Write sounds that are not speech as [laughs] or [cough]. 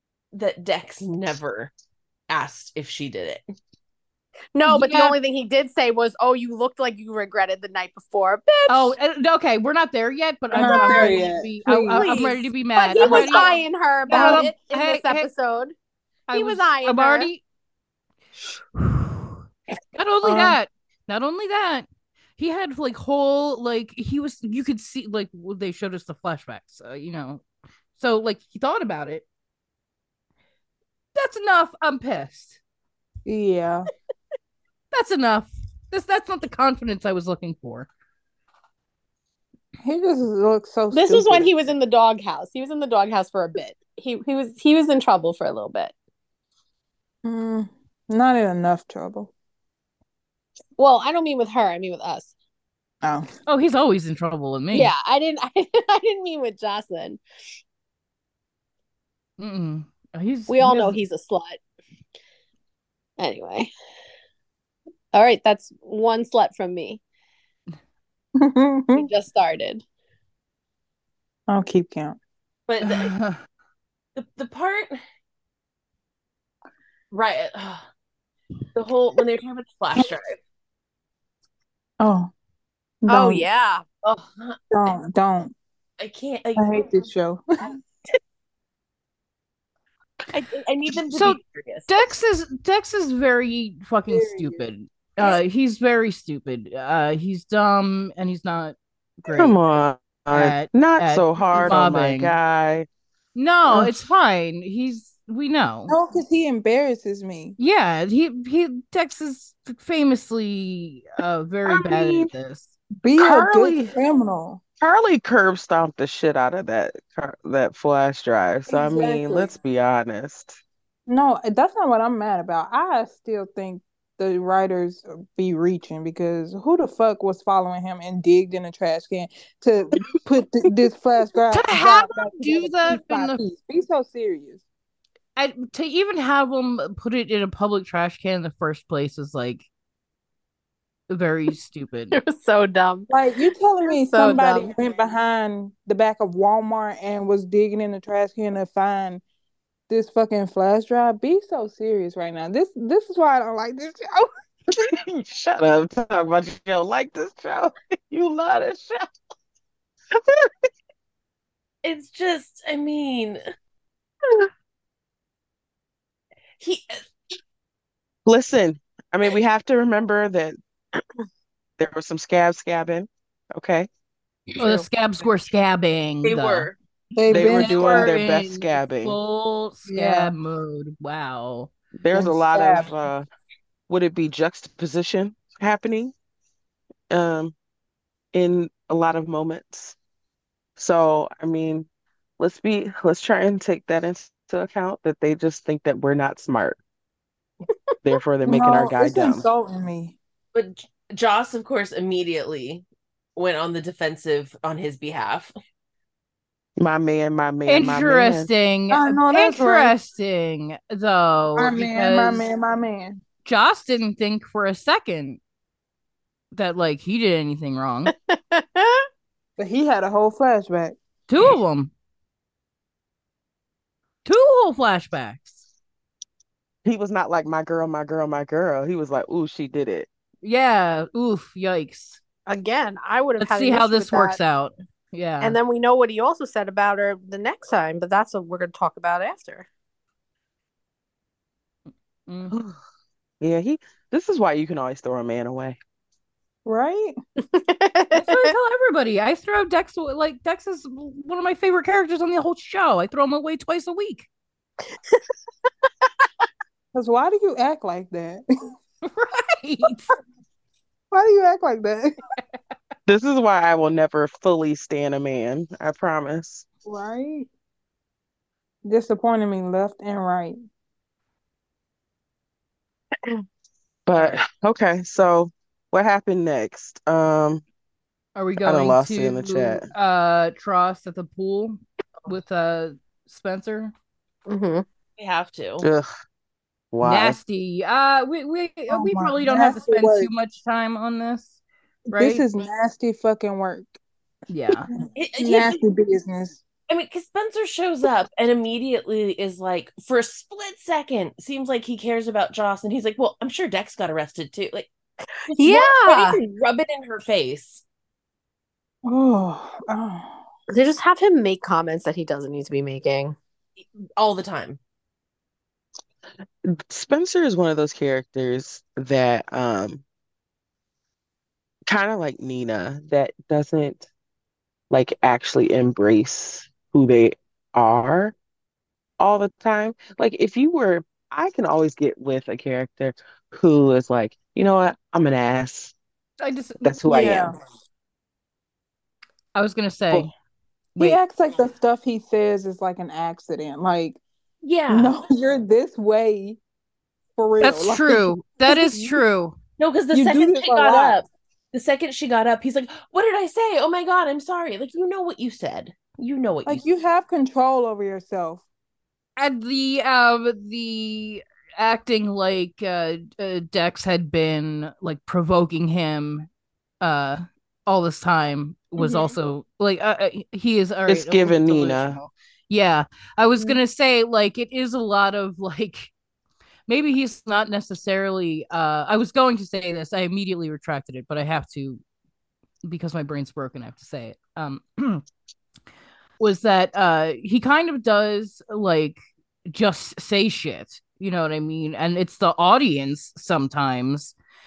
that Dex never asked if she did it. No, but Yeah. the only thing he did say was, "Oh, you looked like you regretted the night before, bitch." oh and- okay we're not there yet but i'm, We're not I'm there ready to yet. be I, I- i'm Please. ready to be but mad he I'm was ready- eyeing her No, about no, it in hey, this hey. episode. I He was eyeing I'm her. already. [sighs] not only Um, that, not only that, he had like whole like he was. You could see like w- they showed us the flashbacks. Uh, you know, so like he thought about it. That's enough. I'm pissed. yeah. That's enough. That's that's not the confidence I was looking for. He just looks so This was when stupid. he was in the doghouse. He was in the doghouse for a bit. He he was he was in trouble for a little bit. [laughs] Mm, not in enough trouble. Well, I don't mean with her. I mean with us. Oh. Oh, he's always in trouble with me. Yeah, I didn't. [laughs] I, didn't mean with Jocelyn. Mm-mm. Oh, He's. We all he know is- he's a slut. Anyway, all right. That's one slut from me. Hmm. We just started. [laughs] I'll keep count. But [sighs] [sighs] the, the, the part, right? ugh. the whole when they were talking about the flash drive. Oh. Oh Don't, yeah. Oh, Don't, don't. I can't. I, I hate this show. I, I need them to So, be serious. Dex is Dex is very fucking Serious. stupid. Uh, he's very stupid. Uh, he's dumb and he's not great. Come on, At- not at so hard on my mobbing. guy. No, Ugh. it's fine. He's we know. [laughs] No, because he embarrasses me. Yeah, he he Dex is famously uh very I bad mean- at this. Be a Carly. good criminal. Carly curb stomped the shit out of that car, that flash drive. So I mean, Exactly. let's be honest. [laughs] No, that's not what I'm mad about. I still think the writers be reaching because who the fuck was following him and digged in a trash can to put th- this flash drive? [laughs] To have drive back do together that piece by in the- piece. Be so serious. I, to even have him put it in a public trash can in the first place is like very stupid. It was [laughs] so dumb. [laughs] Like you telling me That's so somebody dumb. went behind the back of Walmart and was digging in the trash can to find this fucking flash drive? Be so serious right now. This this is why I don't like this show. Shut up. Talk about you don't like this show. [laughs] You love this show. [laughs] It's just, I mean, he Listen, I mean, we have to remember that [clears throat] there was some scab scabbing. Okay. Oh, the scabs were scabbing. they though. were. They've They been were doing were their best in scabbing. Full Yeah. scab mode. Wow. There's a been lot of scabbed. uh would it be juxtaposition happening um in a lot of moments. So, I mean, let's be let's try and take that into account that they just think that we're not smart. Therefore, they're making our No, guy it's dumb. insulting me. But J- Joss, of course, immediately went on the defensive on his behalf. My man, my man, my man. Interesting. I know that's right. Interesting though. My man, my because- man, my man. Joss didn't think for a second that like he did anything [laughs] wrong. But he had a whole flashback. Two of them. Two whole flashbacks. He was not like my girl, my girl, my girl. He was like, "Ooh, she did it." Yeah. Oof. Yikes. Again, I would have. Let's had see an how issue with this works that. out. Yeah. And then we know what he also said about her the next time, but that's what we're going to talk about [laughs] after. Mm. [sighs] yeah, he. This is why you can always throw a man away. Right? That's what I tell everybody. I throw Dex aw- like Dex is one of my favorite characters on the whole show. I throw him away twice a week. [laughs] Because why do you act like that? [laughs] Right. why do you act like that? This is why I will never fully stand a man. I promise. Right? Disappointing me left and right. But okay, so what happened next? Um, Are we I done going lost to it in the chat. uh Tross at the pool with uh Spencer? hmm We have to. ugh, why? Nasty. Uh we we Oh we my, probably don't have to nasty spend work. too much time on this. Right? Uh, This is nasty fucking work. yeah. It- it- yeah, Nasty business. I mean, because Spencer shows up and immediately is like, for a split second, seems like he cares about Joss, and he's like, "Well, I'm sure Dex got arrested too." Like, [laughs] just Yeah. ready to rub it in her face. Oh, oh. They just have him make comments that he doesn't need to be making. all the time. Spencer is one of those characters that um kind of like Nina that doesn't like actually embrace who they are all the time. Like if you were I can always get with a character who is like, you know what, I'm an ass. I just That's who I Yeah. am. I was gonna say He wait. acts like the stuff he says is like an accident. Like, Yeah. No, no, [laughs] you're this way for real. That's Like, true. [laughs] That is true. because the You do second this she a got lot. up, the second she got up, he's like, "What did I say? Oh my god, I'm sorry." Like you know what you said. You know what Like you. you have control over yourself. and the um the acting like uh, uh dex had been like provoking him uh all this time was Mhm. also like uh, uh, he is all right, It's a little given Nina. delusional. yeah i was Mhm. gonna say like it is a lot of like maybe he's not necessarily uh i was going to say this i immediately retracted it but i have to because my brain's broken i have to say it um [clears throat] was that uh he kind of does like just say shit you know what i mean and it's the audience sometimes